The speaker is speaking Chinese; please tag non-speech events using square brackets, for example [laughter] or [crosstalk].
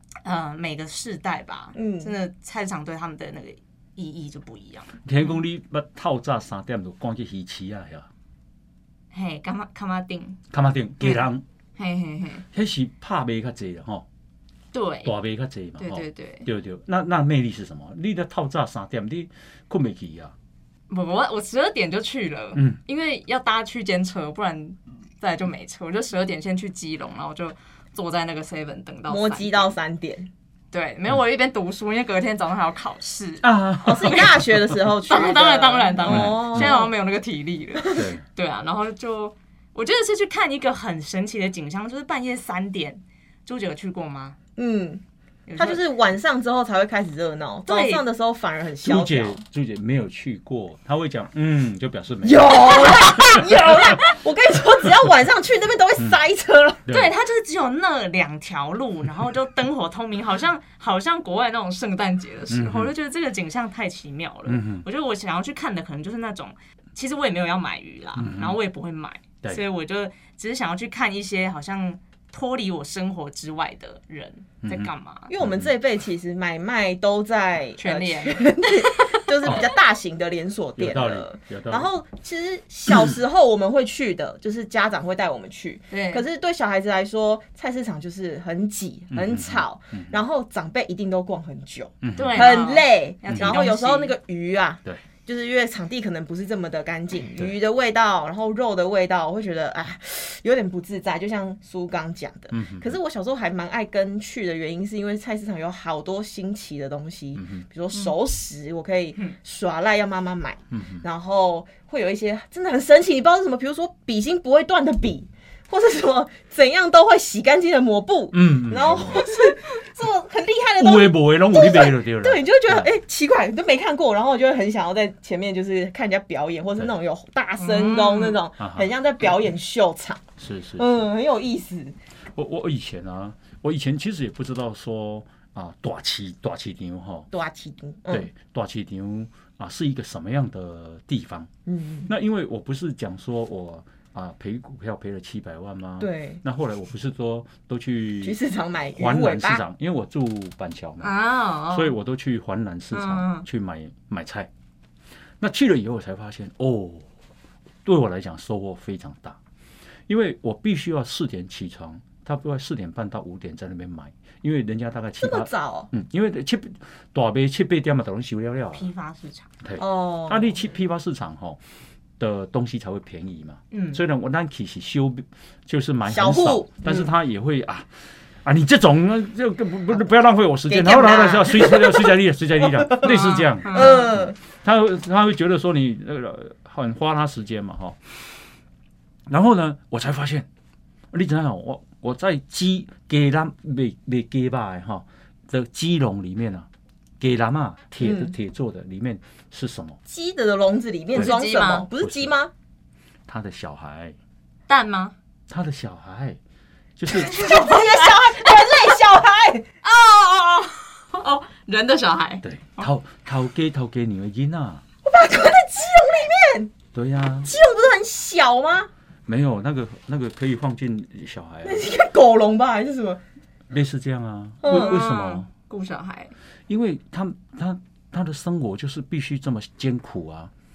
呃每个世代吧，嗯真的菜市场对他们的那个意义就不一样。听讲你捌透早三点就赶去鱼市啊，遐，嗯嘿，干嘛干嘛定？看嘛定给人，嘿嘿嘿，迄是拍卖较济啦吼，对，大卖较济嘛对吼。对对。对对，那那魅力是什么？你咧透早三点，你困袂去啊？我我我十二点就去了，嗯因为要搭区间车，不然再来就没车。我就十二点先去基隆，然后就坐在那个 seven 等到摸3鸡点到三点。对，没有我一边读书，因为隔天早上还要考试。啊，哦， [laughs] 是你大学的时候去的当然当然当然当然，哦现在好像没有那个体力了。 [laughs] 对，对啊，然后就我记得是去看一个很神奇的景象，就是半夜三点。朱姐有去过吗？嗯，有他时就候是晚上之后才会开始热闹，早对上的时候反而很朱萧条姐。朱姐没有去过，她会讲嗯，就表示没有有啦，我跟你说，只要晚上去那边都会塞车。对，它就是只有那两 [laughs] 条路，然后就灯火通明，好像好像国外那种圣诞节的时候，嗯哼我就觉得这个景象太奇妙了。嗯哼我觉得我想要去看的可能就是那种，其实我也没有要买鱼啦，然后我也不会买，嗯对所以我就只是想要去看一些好像脱离我生活之外的人嗯在干嘛。因为我们这一辈其实买卖都在全联呃全就是比较大型的连锁有店道理了。，有道理。然后其实小时候我们会去的，就是家长会带我们去。对，可是对小孩子来说，菜市场就是很挤、嗯很吵，然后长辈一定都逛很久，对很，累嗯哦要。吃然后有时候那个鱼啊，对，就是因为场地可能不是这么的干净，对鱼的味道，然后肉的味道，我会觉得啊，有点不自在。就像苏刚讲的，嗯可是我小时候还蛮爱跟去的原因，是因为菜市场有好多新奇的东西，嗯比如说熟食，我可以耍赖要妈妈买，嗯然后会有一些真的很神奇，你不知道是什么，比如说笔芯不会断的笔。或是什么怎样都会洗干净的抹布，嗯，然后或是这种很厉害的有东西，诶无诶拢有你卖就对了。对，你就会觉得哎、对诶奇怪，你都没看过，然后我就会很想要在前面就是看人家表演，或是那种有大声公那嗯种，啊哈很像在表演秀场，是是，嗯，很有意思。我我以前啊，我以前其实也不知道说啊，短期短期牛哈，多奇丁，嗯，对，短期牛啊是一个什么样的地方？嗯，那因为我不是讲说我啊赔股票赔了七百万吗？。对，那后来我不是说都去去市场买鱼环尾南市巴，哦场，因为我住板桥嘛，啊，所以我都去环南市嗯嗯场去买买菜。那去了以后，我才发现哦，对我来讲收获非常大，因为我必须要四点起床，差不多四点半到五点在那边买，因为人家大概七这么八，早嗯，因为七大杯七八点嘛，都能收了了啊。批发市场，哦，啊，你去批发市场吼的东西才会便宜嘛。嗯，虽然我那其实修就是买小很户少，但是他也会啊啊，你这种啊就不不不要浪费我时间，别然后干然嘛后要谁谁谁在力谁在力量，类似这样，嗯嗯，他会他会觉得说你那个很花他时间嘛哈。然后呢，我才发现，你知道我我在鸡给他没没给吧哈的鸡笼里面啊，给他嘛铁的嗯铁做的里面是什么？鸡的笼子里面不是装鸡什么吗？不是不是鸡吗？他的小孩，蛋吗？他的小孩就是。就直接小孩，人类小孩， [laughs] 哦哦哦哦，人的小孩，对，头头家头家娘的囡仔，哦把它关在鸡笼里面，对呀、鸡笼不是很小吗？没有那个那个可以放进小孩、啊那，是一个狗笼吧，还是什么？类似这样啊？为嗯为什么啊？？顾小孩，因为他他他的生活就是必须这么艰苦啊，